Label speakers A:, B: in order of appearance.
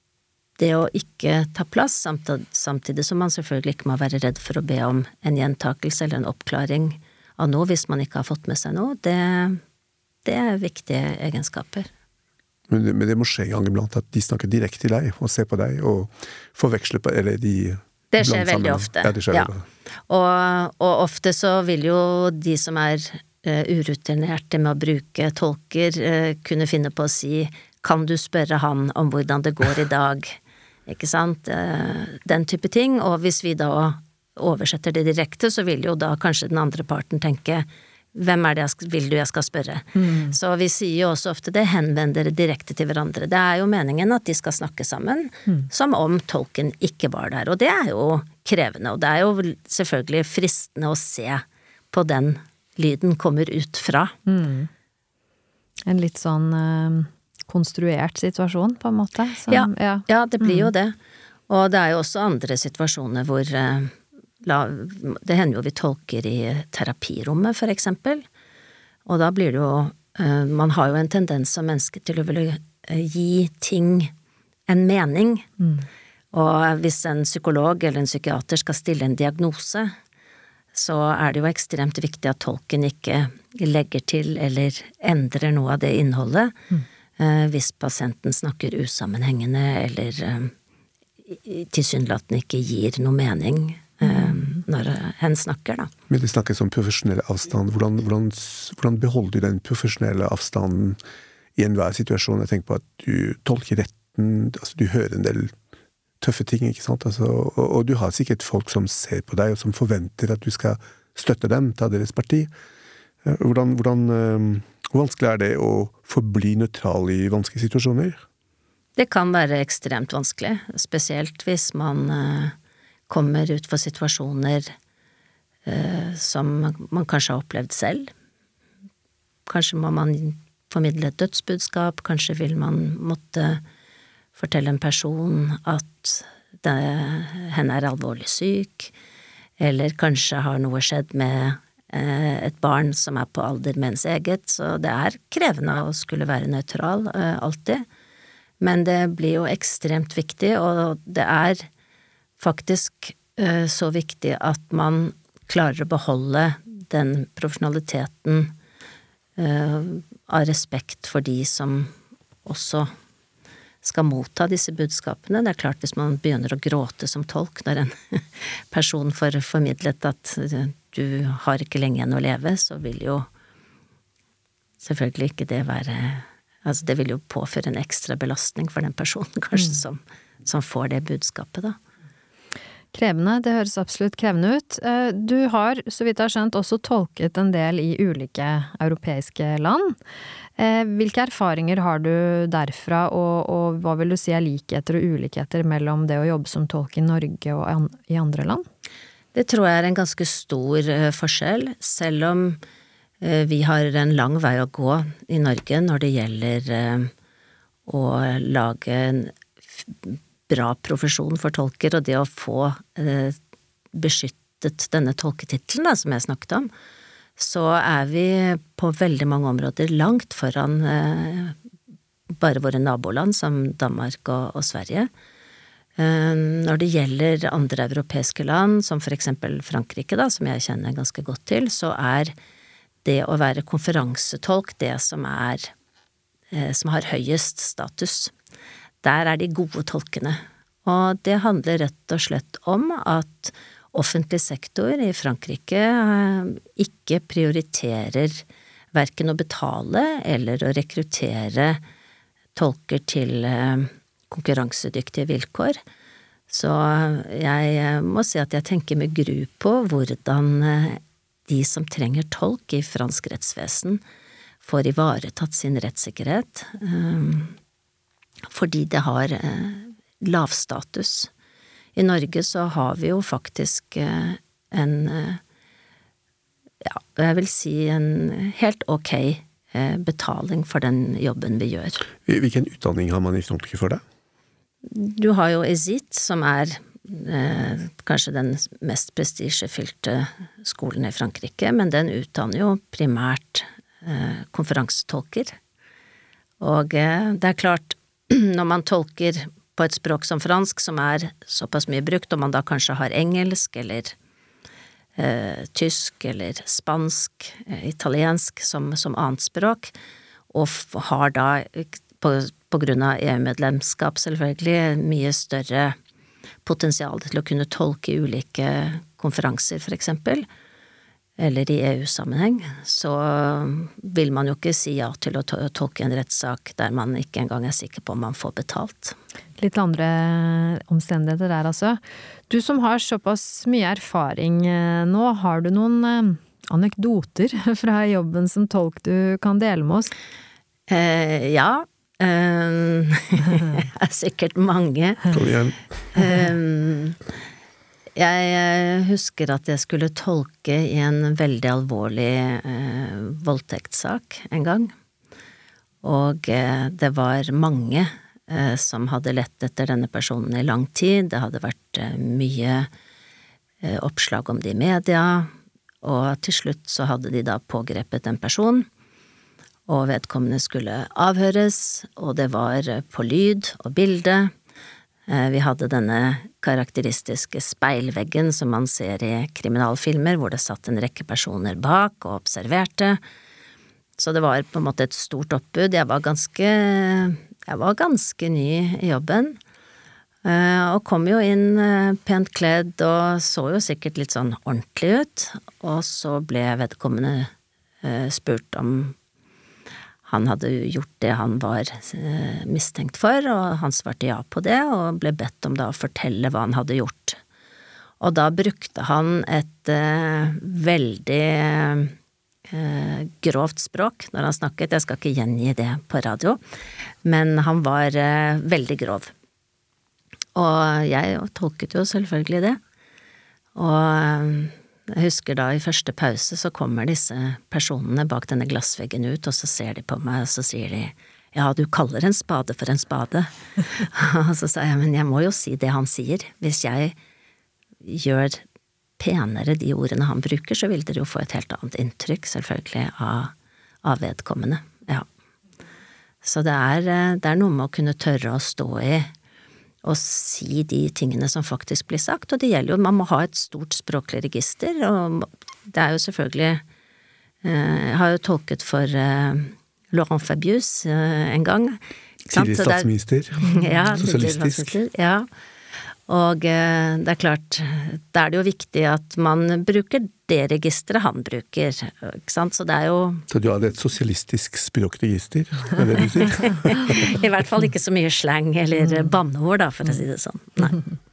A: det å ikke ta plass, samtidig som man selvfølgelig ikke må være redd for å be om en gjentakelse eller en oppklaring av noe hvis man ikke har fått med seg noe, det, det er viktige egenskaper.
B: Men det, men det må skje en gang iblant at de snakker direkte til deg og ser på deg og forveksler på Eller de
A: det skjer veldig ofte.
B: Ja, det skjer
A: ja. Og, og, ofte så vil jo de som er urutinerte med å bruke tolker, uh, kunne finne på å si kan du spørre han om hvordan det går i dag, ikke sant, uh, den type ting, og hvis vi da oversetter det direkte, så vil jo da kanskje den andre parten tenke hvem er det jeg vil du jeg skal spørre? Mm. Så vi sier jo også ofte det, henvend dere direkte til hverandre. Det er jo meningen at de skal snakke sammen, mm. som om tolken ikke var der. Og det er jo krevende. Og det er jo selvfølgelig fristende å se på den lyden kommer ut fra.
C: Mm. En litt sånn øh, konstruert situasjon, på en måte?
A: Som, ja, ja. ja, det blir jo mm. det. Og det er jo også andre situasjoner hvor øh, la, Det hender jo vi tolker i terapirommet, for eksempel. Og da blir det jo øh, Man har jo en tendens som menneske til å ville gi ting en mening. Mm. Og hvis en psykolog eller en psykiater skal stille en diagnose, så er det jo ekstremt viktig at tolken ikke legger til eller endrer noe av det innholdet mm. eh, hvis pasienten snakker usammenhengende eller eh, tilsynelatende ikke gir noe mening eh, mm. når hen snakker, da.
B: Men det snakkes om profesjonell avstand. Hvordan, hvordan, hvordan beholder du den profesjonelle avstanden i enhver situasjon? Jeg tenker på at du tolker retten, altså du hører en del tøffe ting, ikke sant. Altså, og, og, du har sikkert folk som ser på deg, og som forventer at du skal støtte dem, ta deres parti. Eh, hvordan, hvordan, eh, hvor vanskelig er det å forbli nøytral i vanskelige situasjoner?
A: Det kan være ekstremt vanskelig, spesielt hvis man eh, kommer ut for situasjoner som man kanskje har opplevd selv. Kanskje må man formidle et dødsbudskap, kanskje vil man måtte fortelle en person at det, henne er alvorlig syk, eller kanskje har noe skjedd med eh, et barn som er på alder med ens eget, så det er krevende å skulle være nøytral eh, alltid. Men det blir jo ekstremt viktig, og det er faktisk eh, så viktig at man klarer å beholde den profesjonaliteten av respekt for de som også skal motta disse budskapene. Det er klart hvis man begynner å gråte som tolk når en person får formidlet at du har ikke lenge igjen å leve, så vil jo selvfølgelig ikke det være Altså det vil jo påføre en ekstra belastning for den personen kanskje mm. som, som får det budskapet, da.
C: Krevende, det høres absolutt krevende ut. Eh, du har, så vidt jeg har skjønt, også tolket en del i ulike europeiske land. Eh, hvilke erfaringer har du derfra, og, og, hva vil du si er likheter og ulikheter mellom det å jobbe som tolk i Norge og i andre land?
A: Det tror jeg er en ganske stor eh, forskjell, selv om eh, vi har en lang vei å gå i Norge når det gjelder å lage en bra profesjon for tolker, og det å få beskyttet denne tolketittelen som jeg snakket om så er vi på veldig mange områder langt foran eh, bare våre naboland som Danmark og, og Sverige. Eh, når det gjelder andre europeiske land, som for eksempel Frankrike, da, som jeg kjenner ganske godt til, så er det å være konferansetolk det som er eh, som har høyest status. Der er de gode tolkene. Og det handler rett og slett om at offentlig sektor i Frankrike eh, ikke prioriterer verken å betale eller å rekruttere tolker til eh, konkurransedyktige vilkår. Så jeg eh, må si at jeg tenker med gru på hvordan de som trenger tolk i fransk rettsvesen, får ivaretatt sin rettssikkerhet, fordi det har lavstatus. I Norge så har vi jo faktisk eh, en eh, ja, jeg vil si en helt ok eh, betaling for den jobben vi gjør.
B: Hvilken utdanning har man i Frankrike for det?
A: Du har jo ESIT, som er eh, kanskje den mest prestisjefylte skolen i Frankrike, men den utdanner jo primært eh, konferansetolker. Og eh, det er klart, når man tolker på et språk som fransk, som er såpass mye brukt, og man da kanskje har engelsk eller eh, tysk eller spansk, eh, italiensk som, som, annet språk, og har da, på, på grunn av EU-medlemskap selvfølgelig, mye større potensial til å kunne tolke ulike konferanser, for eksempel, eller i EU-sammenheng, så vil man jo ikke si ja til å tolke en rettssak der man ikke engang er sikker på om man får betalt.
C: Litt andre omstendigheter der, altså. Du som har såpass mye erfaring eh, nå, har du noen eh, anekdoter fra jobben som tolk du kan dele med oss?
A: Eh, ja. Eh, det er sikkert mange.
B: Kom igjen.
A: Eh, Jeg eh, husker at jeg skulle tolke i en veldig alvorlig eh, voldtektssak en gang. Og eh, det var mange eh, som hadde lett etter denne personen i lang tid. Det hadde vært eh, mye eh, oppslag om det i media, og til slutt så hadde de da pågrepet en person. Og vedkommende skulle avhøres, og det var på lyd og bilde. Eh, vi hadde denne karakteristiske speilveggen som man ser i kriminalfilmer, hvor det satt en rekke personer bak og observerte. Så det var på en måte et stort oppbud. Jeg var ganske, jeg var ganske ny i jobben. Eh, og kom jo inn eh, pent kledd og så jo sikkert litt sånn ordentlig ut. Og så ble vedkommende spurt om han hadde gjort det han var eh, mistenkt for, og han svarte ja på det, og ble bedt om da å fortelle hva han hadde gjort. Og da brukte han et eh, veldig eh, grovt språk når han snakket, jeg skal ikke gjengi det på radio, men han var eh, veldig grov. Og jeg tolket jo selvfølgelig det. Og jeg husker da i første pause så kommer disse personene bak denne glassveggen ut, og så ser de på meg, og så sier de ja, du kaller en spade for en spade. og så sa jeg men jeg må jo si det han sier. Hvis jeg gjør penere de ordene han bruker, så vil dere jo få et helt annet inntrykk, selvfølgelig, av, av vedkommende. Ja. Så det er, det er noe med å kunne tørre å stå i å si de tingene som faktisk blir sagt, og det gjelder jo, man må ha et stort språklig register, og det er jo selvfølgelig eh, Jeg har jo tolket for eh, Laurent Fabius eh, en gang.
B: Tidligere statsminister.
A: ja,
B: Sosialistisk.
A: Ja. Og eh, det er klart, da er det jo viktig at man bruker det registeret han bruker, ikke sant, så det er jo
B: Så du hadde et sosialistisk språkregister, er det du sier?
A: I hvert fall ikke så mye slang eller banneord, da, for å si det sånn. Nei.